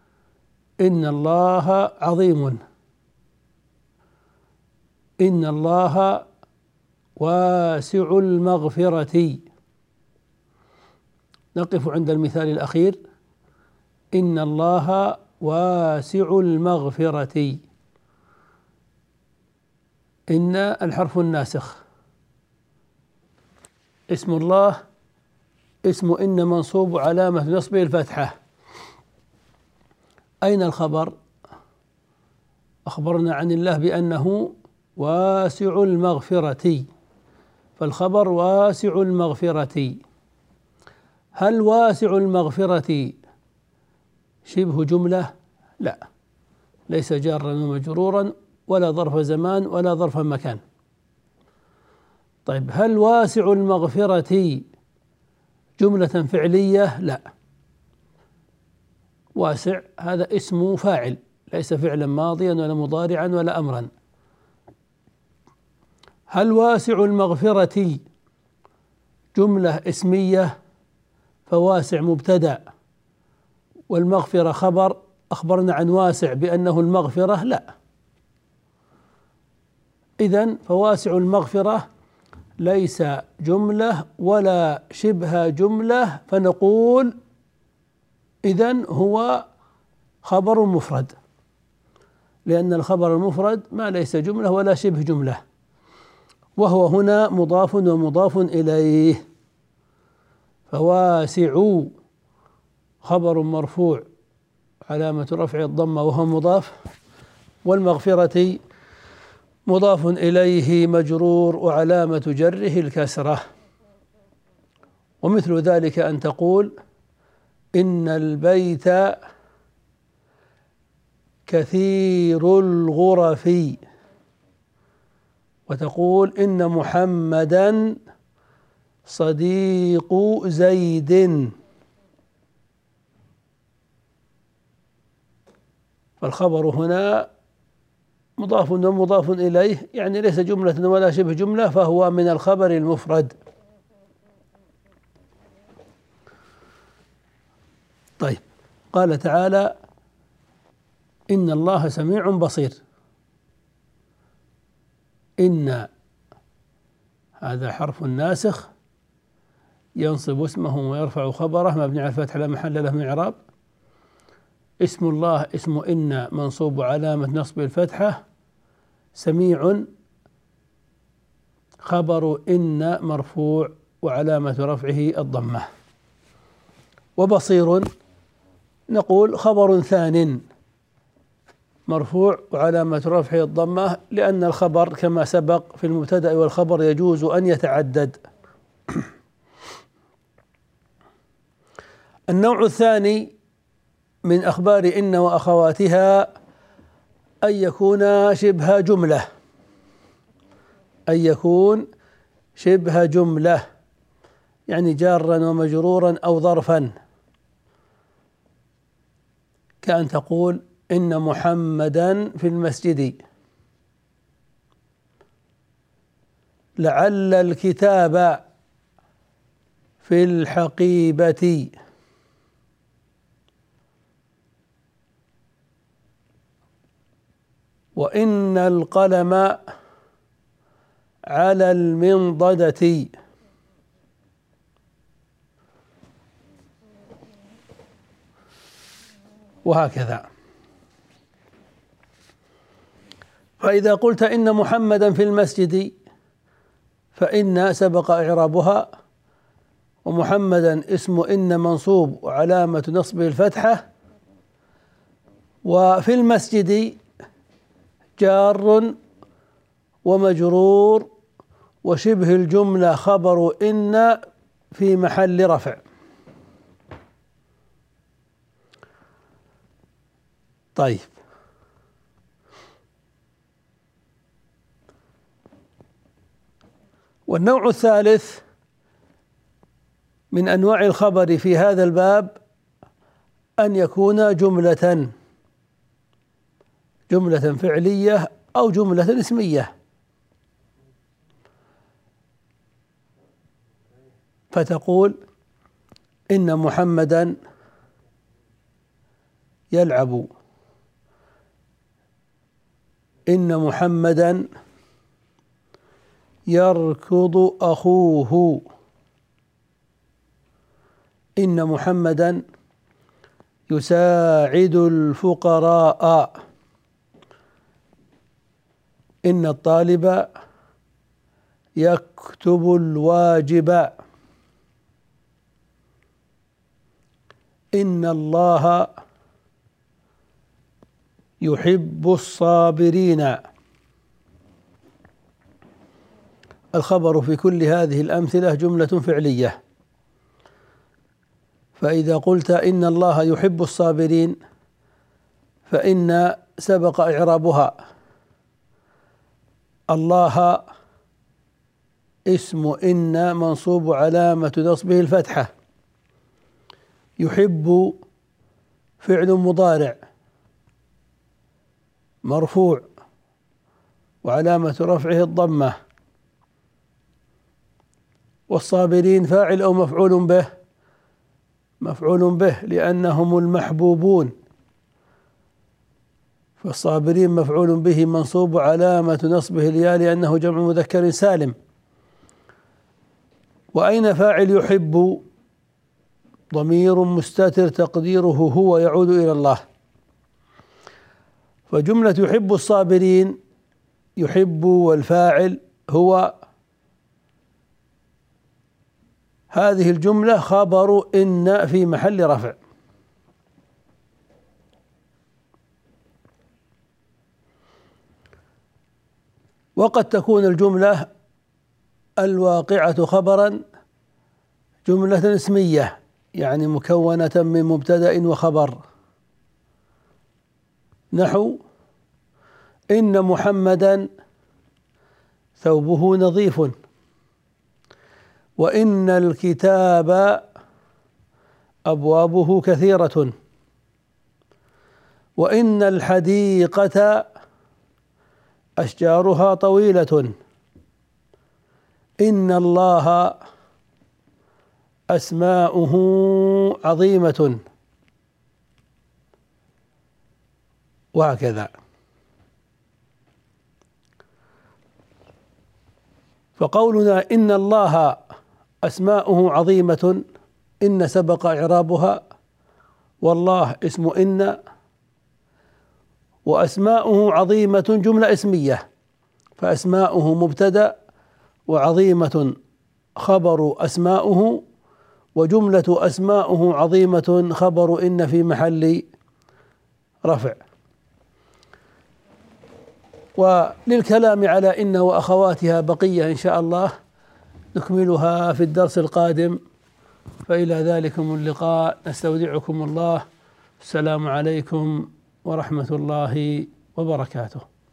إن الله عظيم. إن الله واسع المغفرة. نقف عند المثال الأخير. إن الله واسع المغفرة. إن الحرف الناسخ. اسم الله اسم إن منصوب علامة نصبه الفتحة. أين الخبر؟ أخبرنا عن الله بأنه واسع المغفرة. فالخبر واسع المغفرة. هل واسع المغفرة شبه جملة؟ لا. ليس جارا ومجرورا ولا ظرف زمان ولا ظرف مكان. طيب هل واسع المغفرة جملة فعلية؟ لا. واسع هذا اسم فاعل ليس فعلا ماضيا ولا مضارعا ولا أمرا. هل واسع المغفرة جملة اسمية؟ فواسع مبتدأ. والمغفرة خبر أخبرنا عن واسع بأنه المغفرة لا. إذا فواسع المغفرة ليس جملة ولا شبه جملة فنقول إذا هو خبر مفرد. لأن الخبر المفرد ما ليس جملة ولا شبه جملة. وهو هنا مضاف ومضاف إليه. فواسع خبر مرفوع. علامة رفع الضمة وهو مضاف. والمغفرة مضاف إليه مجرور وعلامة جره الكسرة. ومثل ذلك أن تقول إن البيت كثير الغرف. وتقول إن محمدا صديق زيد. فالخبر هنا مضاف ومضاف إليه يعني ليس جملة ولا شبه جملة فهو من الخبر المفرد. طيب. قال تعالى إن الله سميع بصير. إن هذا حرف ناسخ ينصب اسمه ويرفع خبره مبني على الفتح لا محل له من إعراب. اسم الله اسم إن منصوب علامة نصب الفتحة. سميع. خبر إن مرفوع وعلامة رفعه الضمة. وبصير. نقول خبر ثان. مرفوع وعلامة رفعه الضمة لأن الخبر كما سبق في المبتدأ والخبر يجوز أن يتعدد. النوع الثاني. من أخبار إن وأخواتها أن يكون شبه جملة. أن يكون شبه جملة. يعني جارا ومجرورا أو ظرفا. كأن تقول إن محمدا في المسجد. لعل الكتاب في الحقيبة. وإن القلم على المنضدة. وهكذا. فإذا قلت إن محمدا في المسجد فإن سبق إعرابها ومحمدا اسم إن منصوب وعلامة نصبه الفتحة. وفي المسجد جار ومجرور وشبه الجملة خبر إن في محل رفع. طيب. والنوع الثالث من أنواع الخبر في هذا الباب أن يكون جملة. جملة فعلية أو جملة اسمية. فتقول إن محمدا يلعب. إن محمدا يركض أخوه. إن محمدا يساعد الفقراء. إن الطالب يكتب الواجب. إن الله يحب الصابرين. الخبر في كل هذه الأمثلة جملة فعلية. فإذا قلت إن الله يحب الصابرين فإن سبق إعرابها. الله اسم إن منصوب علامة نصبه الفتحة. يحب فعل مضارع. مرفوع. وعلامة رفعه الضمة. والصابرين فاعل أو مفعول به. مفعول به لأنهم المحبوبون. فالصابرين مفعول به منصوب علامة نصبه الياء لأنه جمع مذكر سالم. وأين فاعل يحب؟ ضمير مستتر تقديره هو يعود إلى الله. فجملة يحب الصابرين يحب والفاعل هو هذه الجملة خبر إن في محل رفع. وقد تكون الجملة الواقعة خبرا جملة اسمية يعني مكونة من مبتدأ وخبر. نحو إن محمدا ثوبه نظيف وإن الكتاب أبوابه كثيرة وإن الحديقة أشجارها طويلة. إن الله أسماؤه عظيمة. وهكذا. فقولنا إن الله أسماؤه عظيمة. إن سبق إعرابها. والله اسم إن وأسماؤه عظيمة جملة اسمية. فأسماؤه مبتدأ وعظيمة خبر أسماؤه وجملة أسماؤه عظيمة خبر إن في محل رفع. وللكلام على إن وأخواتها بقية إن شاء الله نكملها في الدرس القادم. فإلى ذلكم اللقاء. نستودعكم الله. السلام عليكم. ورحمة الله وبركاته.